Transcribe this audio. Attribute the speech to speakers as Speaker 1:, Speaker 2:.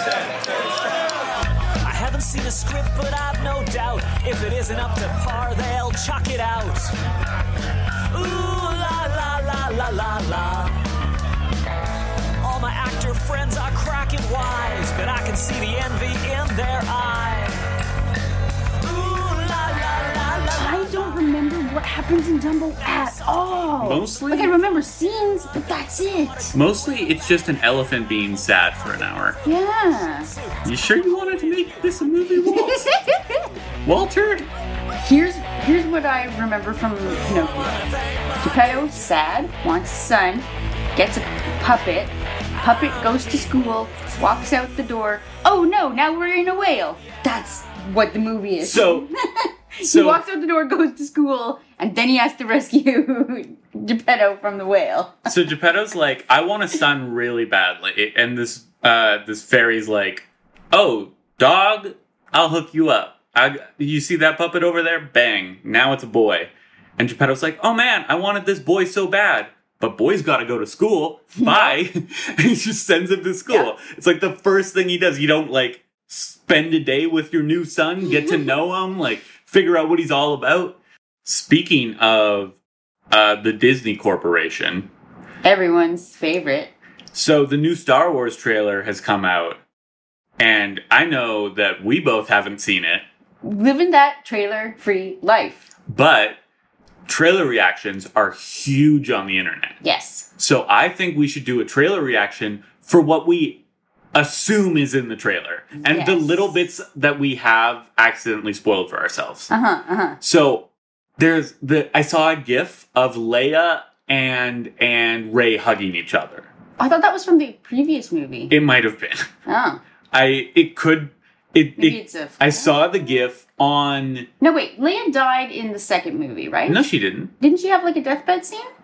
Speaker 1: seen a script, but I've no doubt if it isn't up to par, they'll chuck it out. Ooh la la la la la la. All my actor friends are cracking wise, but I can see the envy in their eye.
Speaker 2: I don't remember what happens in Dumbo at all.
Speaker 3: Mostly?
Speaker 2: Like, I remember scenes, but that's it.
Speaker 3: Mostly, it's just an elephant being sad for an hour.
Speaker 2: Yeah.
Speaker 3: You sure you wanted to make this a movie, Walt? Walter?
Speaker 2: here's here's what I remember from Pinocchio. Geppetto, sad, wants a son, gets a puppet. Puppet goes to school, walks out the door. Oh no! Now we're in a whale. That's what the movie is.
Speaker 3: So,
Speaker 2: he
Speaker 3: so
Speaker 2: walks out the door, goes to school, and then he has to rescue Geppetto from the whale.
Speaker 3: so Geppetto's like, I want a son really badly, and this uh, this fairy's like, Oh, dog, I'll hook you up. I, you see that puppet over there? Bang! Now it's a boy. And Geppetto's like, Oh man, I wanted this boy so bad, but boy's got to go to school. Bye. and he just sends him to school. It's like the first thing he does. You don't like spend a day with your new son, get to know him, like figure out what he's all about. Speaking of uh, the Disney Corporation,
Speaker 2: Everyone's favorite.
Speaker 3: so the new Star Wars trailer has come out, and I know that we both haven't seen it,
Speaker 2: Living that trailer free life.
Speaker 3: but trailer reactions are huge on the internet.
Speaker 2: Yes.
Speaker 3: So I think we should do a trailer reaction for what we assume is in the trailer and the
Speaker 2: Yes.
Speaker 3: little bits that we have accidentally spoiled for ourselves.
Speaker 2: Uh huh. Uh huh.
Speaker 3: So there's the I saw a gif of Leia and and Ray hugging each other.
Speaker 2: I thought that was from the previous movie.
Speaker 3: It might have been.
Speaker 2: oh,
Speaker 3: I it could it,
Speaker 2: maybe
Speaker 3: it
Speaker 2: it's a.
Speaker 3: I saw the gif on
Speaker 2: No, wait. Leia died in the second movie, right?
Speaker 3: No she didn't.
Speaker 2: Didn't she have like a deathbed scene